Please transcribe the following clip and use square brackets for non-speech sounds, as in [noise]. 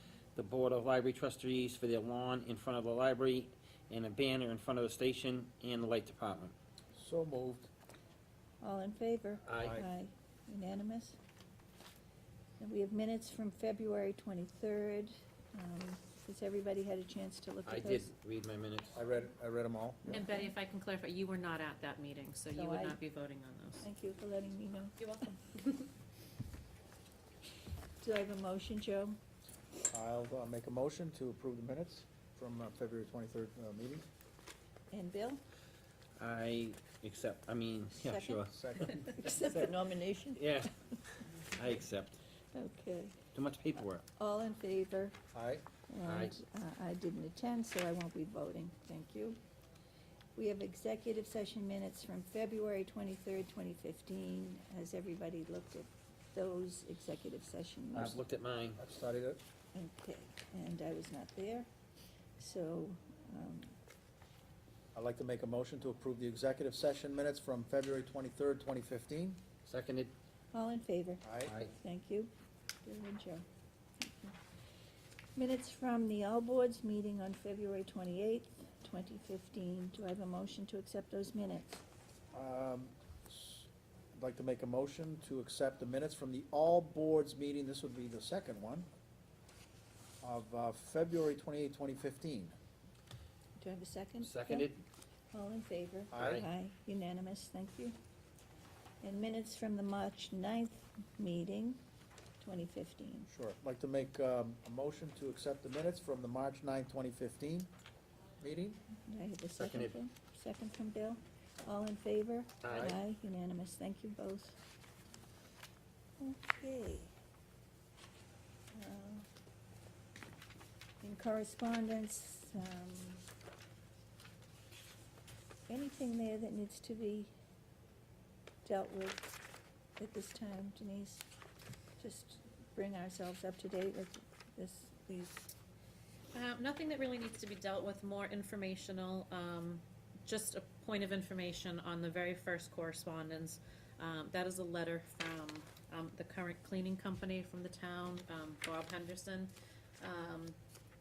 the Board of Library Trustees for their lawn in front of the library and a banner in front of the station and the light department. So moved. All in favor? Aye. Aye. Unanimous? And we have minutes from February twenty-third. Um, has everybody had a chance to look I at those? did read my minutes. I read, I read them all. And Betty, if I can clarify, you were not at that meeting, so So you would I- not be voting on those. Thank you for letting me know. You're welcome. [laughs] Do I have a motion, Joe? I'll, uh make a motion to approve the minutes from uh, February twenty-third, uh, meeting. And [laughs] Bill? I accept, I mean, yeah, Second. sure. Second. Accept the nomination? Yeah, I accept. Okay. Too much paperwork. All in favor? [laughs] Aye. Aye. And uh, I didn't attend, so I won't be voting. Thank you. We have executive session minutes from February twenty-third, twenty fifteen. Has everybody looked at those executive session minutes? I've looked at mine. I've studied it. Okay, and I was not there, so, um, I'd like to make a motion to approve the executive session minutes from February twenty-third, twenty fifteen. Seconded? all in favor? Aye. Thank you. Bill and Joe. Thank you. Minutes from the All Boards meeting on February twenty-eighth, twenty fifteen. Do I have a motion to accept those minutes? Um, s- I'd like to make a motion to accept the minutes from the all boards meeting, this would be the second one, of uh, February twenty-eighth, twenty fifteen. Do I have a second? Bill? Seconded? All in favor? Aye. unanimous, thank you. And minutes from the March 9th meeting, twenty fifteen. Sure. I'd like to make um, a motion to accept the minutes from the March 9, 2015 meeting. Do I have a second? Seconded. Bill? Second from Bill. All in favor? Aye. unanimous. Thank you both. Okay. Uh, In correspondence, um, anything there that needs to be dealt with at this time, Denise? Just bring ourselves up to date with this, these, Uh, Nothing that really needs to be dealt with, more informational, um, just a point of information on the very first correspondence. Um, That is a letter from um, the current cleaning company from the town, um, Bob Henderson. Um,